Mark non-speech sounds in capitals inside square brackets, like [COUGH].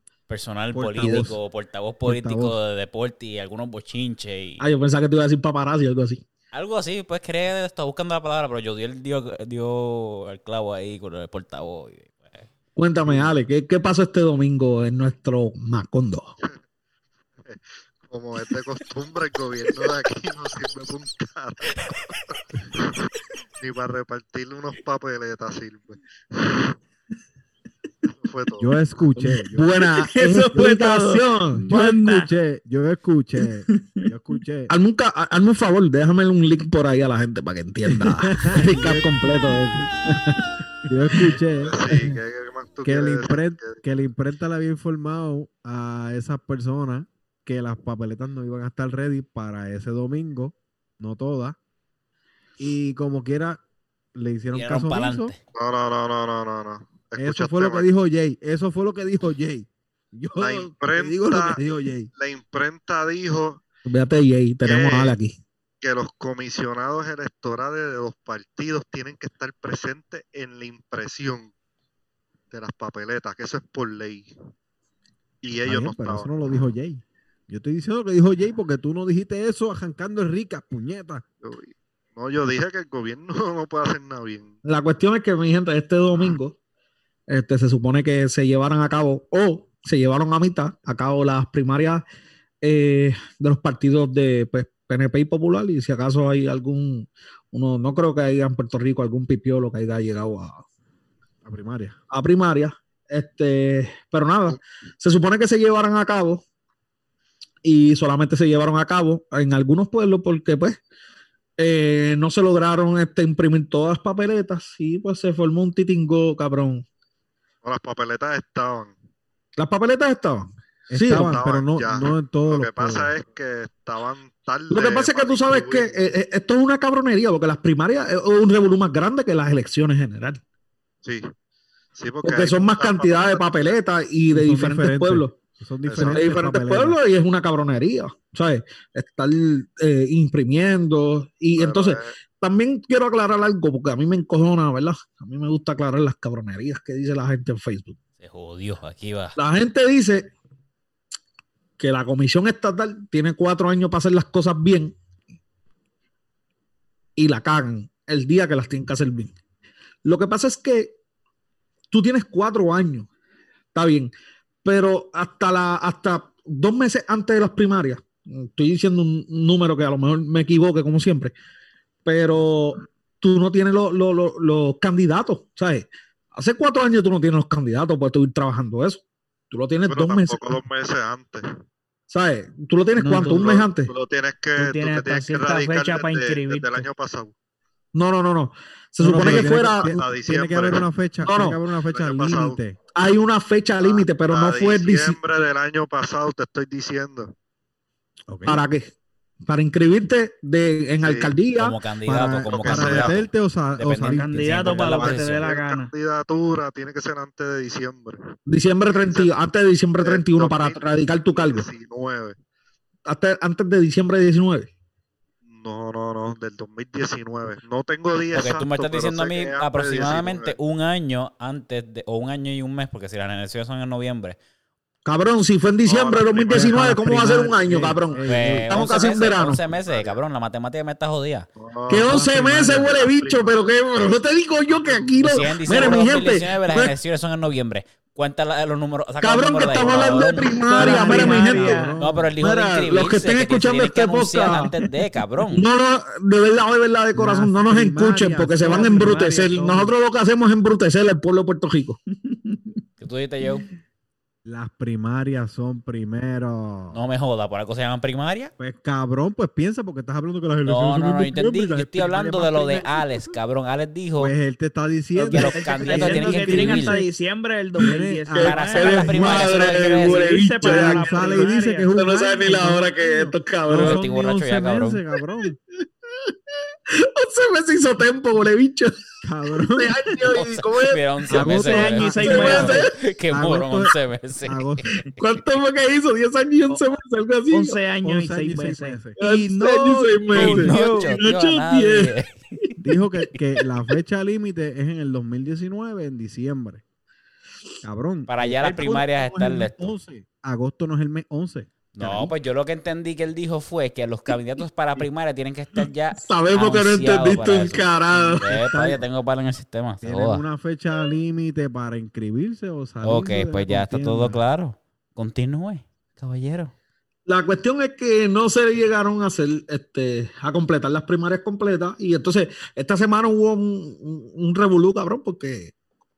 personal Portavoz. político, portavoz político Portavoz. de deporte y algunos bochinches y Ah, yo pensaba que te iba a decir paparazzi o algo así. algo así, pues creer, estaba buscando la palabra, pero yo di el dio, dio el clavo ahí con el portavoz. y, pues, Cuéntame, Ale, ¿qué, qué pasó este domingo en nuestro [LAUGHS] Macondo? Como es de costumbre, el gobierno de aquí no sirve para un carajo. Ni para repartirle unos papeletas sirve. Eso fue todo. Yo escuché, yo, Buena Eso fue todo. explicación. yo Manda. escuché, [LAUGHS] yo escuché, yo escuché. Hazme un, ca- hazme un favor, déjame un link por ahí a la gente para que [LAUGHS] entienda el recap completo. de eso. Yo escuché Sí, ¿qué, qué más tú eh, que quieres la, decir? imprenta, Que- que la imprenta le había informado a esas personas que las papeletas no iban a estar ready para ese domingo, no todas. Y como quiera, le hicieron dieron caso para omiso. adelante. No, no, no, no, no, no, no. Eso Escúchate fue lo que mal. dijo Jay. Eso fue lo que dijo Jay. Yo La te digo lo imprenta- que dijo Jay. La imprenta dijo Fíjate, Jay, tenemos Eh. a Ale aquí. que los comisionados electorales de los partidos tienen que estar presentes en la impresión de las papeletas, que eso es por ley. Y Está ellos bien, no pero eso estaban. no lo dijo Jay. Yo estoy diciendo que dijo Jay porque tú no dijiste eso arrancando el rica, puñeta. Yo- No, yo dije que el gobierno [LAUGHS] no puede hacer nada bien. La cuestión es que, mi gente, este domingo este, se supone que se llevaran a cabo o se llevaron a mitad a cabo las primarias eh, de los partidos de pues, PNP y Popular y si acaso hay algún, uno, no creo que haya en Puerto Rico algún pipiolo que haya llegado a, La primaria. a primaria. Este, pero nada, se supone que se llevaran a cabo y solamente se llevaron a cabo en algunos pueblos porque pues eh, no se lograron este, imprimir todas las papeletas y pues se formó un titingo, cabrón. No, las papeletas estaban. Las papeletas estaban. Sí, Estaban, estaban, pero no, ya. no en todos Lo que los pasa pueblos. es que estaban tarde. Lo que pasa es que tú sabes que incluir. eh, eh, esto es una cabronería porque las primarias eh, es un revolú más grande que las elecciones en general. Sí. Sí, porque, Porque hay son más muchas cantidad de papeletas y de Son diferentes diferentes. pueblos. Son Exacto. de diferentes, diferentes papeletas. pueblos y es una cabronería, ¿sabes? Estar eh, imprimiendo. Y pero entonces, es- también quiero aclarar algo, porque a mí me encojona, ¿verdad? A mí me gusta aclarar las cabronerías que dice la gente en Facebook. Se jodió, aquí va. La gente dice que la comisión estatal tiene cuatro años para hacer las cosas bien y la cagan el día que las tienen que hacer bien. Lo que pasa es que tú tienes cuatro años, está bien, pero hasta, la, hasta dos meses antes de las primarias, estoy diciendo un un número que a lo mejor me equivoque como siempre, pero tú no tienes lo- lo- lo- los candidatos, ¿sabes? Hace cuatro años tú no tienes los candidatos para tú ir trabajando eso. Tú lo tienes bueno, pues, dos meses, tampoco dos meses antes. ¿sabes? Tú lo tienes No, cuánto, tú un Tú mes lo- antes. Tú lo tienes que, Tú tienes tú te hasta tienes que cierta radicar fecha para desde- desde el inscribirte. año pasado. No, no, no, no. Se No, no, supone pero que tiene fuera, tiene- A Tiene que diciembre. haber una fecha, No, tiene no. que haber una fecha año pasado. límite. hay una fecha límite, pero no Hasta fue dici- diciembre del año pasado, te estoy diciendo. Ok. ¿Para qué? Para inscribirte de, en Sí. alcandía Como candidato, Para- como para para candidato. meterte o, sa- o Dependiente. salirte. Candidato siempre para lo la que te dé presión. la La gana. candidatura tiene que ser antes de diciembre. diciembre 30, Sí. antes de diciembre Eh, 31 para 2000. radicar tu cargo. 19. Hasta- antes de diciembre 19. No, no, no, del 2019. No tengo 10 Porque tú me estás diciendo a mí aproximadamente un un año antes de, o un año y un mes, porque si las elecciones son en noviembre. Cabrón, si fue en diciembre de No, no, 2019, Para ¿cómo va a ser un primar- año, ey, cabrón? ey, Pues, ey. estamos 11 casi en meses, verano. 11 meses, cabrón, la matemática me está jodida. Que no, 11 no, meses no, huele bicho, pero que bro, no te [LAUGHS] digo yo que aquí lo. Si en diciembre Mira, mi de gente, 2019 las no es- elecciones son en noviembre. Cuenta la- los números. saca los cabrón, que números de ahí, estamos hablando de cabrón. primaria, mira, mi gente. Primaria. No, pero el hijo Mira, de inscribirse, los que estén te escuchando tienen este que anunciar podcast, antes de, cabrón. No, no, de verdad, de verdad, de corazón, no nos Las escuchen porque se van a primarias, embrutecer. son- Nosotros lo que hacemos es embrutecer al pueblo de Puerto Rico. Que tú dijiste yo, Las primarias son primero. no me joda, por algo se llaman primaria. Pues cabrón, pues piensa porque estás hablando que las elecciones No, son no, en no, diciembre entendí. y Yo las estoy hablando de primarias lo de más Alex, cabrón. Alex dijo primarias. Pues él te está diciendo. que los Él te está candidatos tienen diciendo que que tienen hasta inscribirse. diciembre del Para hacer las 2019. primarias, eso es lo que quiere decir. huele bicho, Para ya. la Sale y dice que es un Tú no sabes ni la año, hora que coño. estos No cabrones. son Estoy ni borracho 11 ya, cabrón. meses, cabrón. 11 meses hizo tiempo, huele bicho. Cabrón. Este año, ¿y ¿Cómo es? Mira, 11 Agosto, meses. año y güey. seis Qué Agosto- morón, 11 meses. Agosto, ¿Cuánto fue que hizo? 10 años y 11 meses, algo así. 11 años y 11 6 meses. Y no, Y meses. no choteó a nadie. Dijo que, que la fecha límite es en el 2019, en diciembre. Cabrón. Para allá las El primarias agosto no están es el mes listas. 11. Agosto no es el mes 11. No, pues yo lo que entendí que él dijo fue que los candidatos para primaria tienen que estar [LAUGHS] ya. Sabemos que no anunciados entendiste para un eso. pues, carajo. Epa, ya tengo palo en el sistema. se Tienen joda. una fecha límite para inscribirse o salir. Ok, eh, pues ya está todo claro. Continúe, caballero. La cuestión es que no se llegaron a hacer, este, a completar las primarias completas. Y entonces, esta semana hubo un, un, un revolú, cabrón, porque